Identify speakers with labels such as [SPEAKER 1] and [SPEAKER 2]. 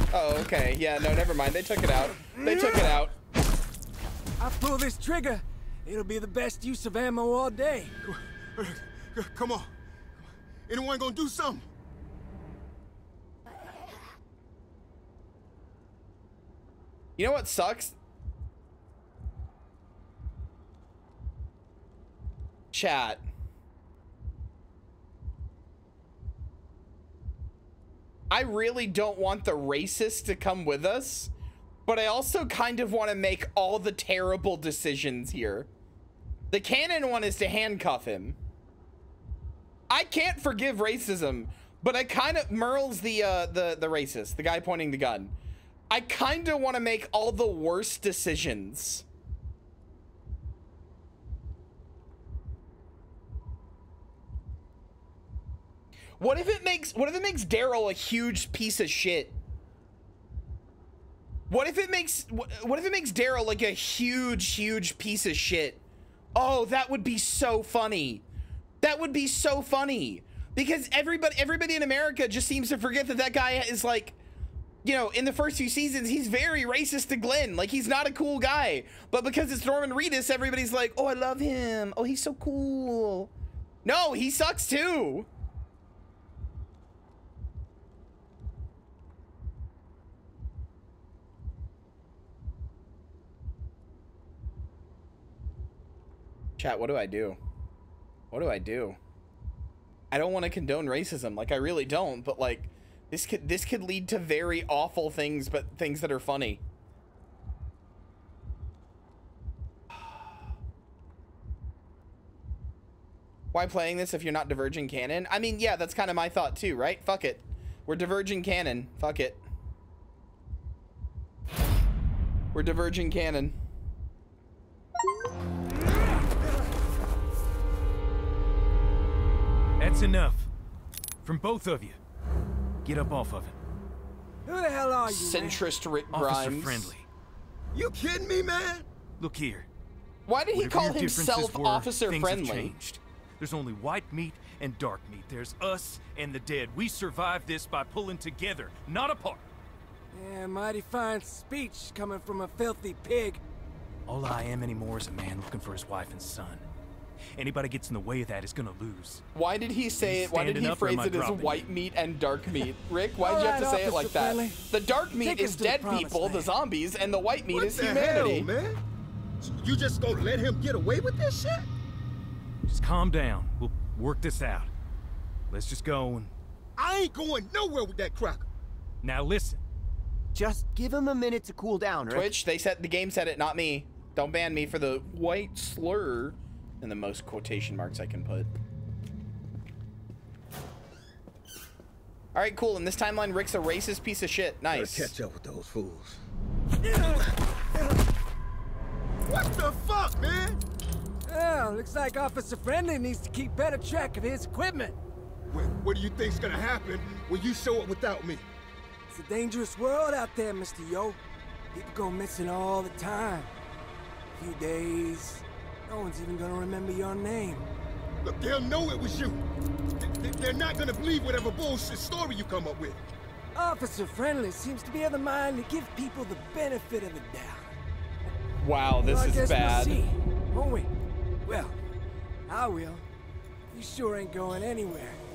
[SPEAKER 1] Oh, okay. Yeah, no, never mind. They took it out. They took it out.
[SPEAKER 2] I pull this trigger, it'll be the best use of ammo all day.
[SPEAKER 3] Come on. Anyone gonna do something?
[SPEAKER 1] You know what sucks? Chat. I really don't want the racist to come with us, but I also kind of want to make all the terrible decisions here. The canon one is to handcuff him. I can't forgive racism, but I kind of Merle's the uh the the racist, the guy pointing the gun. I kind of want to make all the worst decisions. What if it makes what if it makes Daryl a huge piece of shit? What if it makes what, if it makes Daryl like a huge huge piece of shit? Oh, that would be so funny. That would be so funny because everybody everybody in America just seems to forget that that guy is like you know, in the first few seasons, he's very racist to Glenn. Like, he's not a cool guy. But because it's Norman Reedus, everybody's like, oh, I love him. Oh, he's so cool. No, he sucks too. Chat, what do I do? What do I do? I don't want to condone racism. Like, I really don't. But, like, this could this could lead to very awful things, but things that are funny. Why playing this if you're not diverging canon? I mean, yeah, that's kind of my thought too, right? Fuck it. We're diverging canon. Fuck it. We're diverging canon.
[SPEAKER 4] That's enough. From both of you. Get up off of him.
[SPEAKER 2] Who the hell are you.
[SPEAKER 1] Centrist Rick
[SPEAKER 4] Officer
[SPEAKER 1] Grimes.
[SPEAKER 4] friendly.
[SPEAKER 3] You kidding me, man?
[SPEAKER 4] Look here.
[SPEAKER 1] Why did he
[SPEAKER 4] Whatever
[SPEAKER 1] call
[SPEAKER 4] your differences
[SPEAKER 1] himself
[SPEAKER 4] were,
[SPEAKER 1] officer
[SPEAKER 4] things have
[SPEAKER 1] friendly?
[SPEAKER 4] changed. There's only white meat and dark meat. There's us and the dead. We survive this by pulling together, not apart.
[SPEAKER 2] Yeah, mighty fine speech coming from a filthy pig.
[SPEAKER 4] All I am anymore is a man looking for his wife and son. Anybody gets in the way of that is gonna lose.
[SPEAKER 1] Why did he say it? Why did he
[SPEAKER 4] up
[SPEAKER 1] phrase it as
[SPEAKER 4] dropping
[SPEAKER 1] white meat and dark meat? Rick, why did you have to say it like that?
[SPEAKER 2] Friendly.
[SPEAKER 1] The dark meat
[SPEAKER 2] Take
[SPEAKER 1] is
[SPEAKER 2] us to the
[SPEAKER 1] dead
[SPEAKER 2] promised
[SPEAKER 1] people, the zombies, and the white meat
[SPEAKER 3] What
[SPEAKER 1] is
[SPEAKER 3] the
[SPEAKER 1] humanity.
[SPEAKER 3] hell, man? You just gonna let him get away with this shit?
[SPEAKER 4] Just calm down. We'll work this out. Let's just go and...
[SPEAKER 3] I ain't going nowhere with that cracker.
[SPEAKER 4] Now listen.
[SPEAKER 5] Just give him a minute to cool down, Rick.
[SPEAKER 1] Twitch, they said the game said it, not me. Don't ban me for the white slur in the most quotation marks I can put. All right, cool. In this timeline, Rick's a racist piece of shit. Nice.
[SPEAKER 3] Catch up with those fools. What the fuck, man?
[SPEAKER 2] Yeah, looks like Officer Friendly needs to keep better track of his equipment.
[SPEAKER 3] Well, what do you think's gonna happen when you show up without me?
[SPEAKER 2] It's a dangerous world out there, Mr. Yo. People go missing all the time. A few days, no one's even gonna remember your name.
[SPEAKER 3] Look, they'll know it was you. Th- th- They're not gonna believe whatever bullshit story you come up with.
[SPEAKER 2] Officer Friendly seems to be of the mind to give people the benefit of the doubt.
[SPEAKER 1] Wow, this
[SPEAKER 2] Well, I
[SPEAKER 1] is
[SPEAKER 2] guess
[SPEAKER 1] bad.
[SPEAKER 2] We'll see, won't we? Well, I will. You sure ain't going anywhere.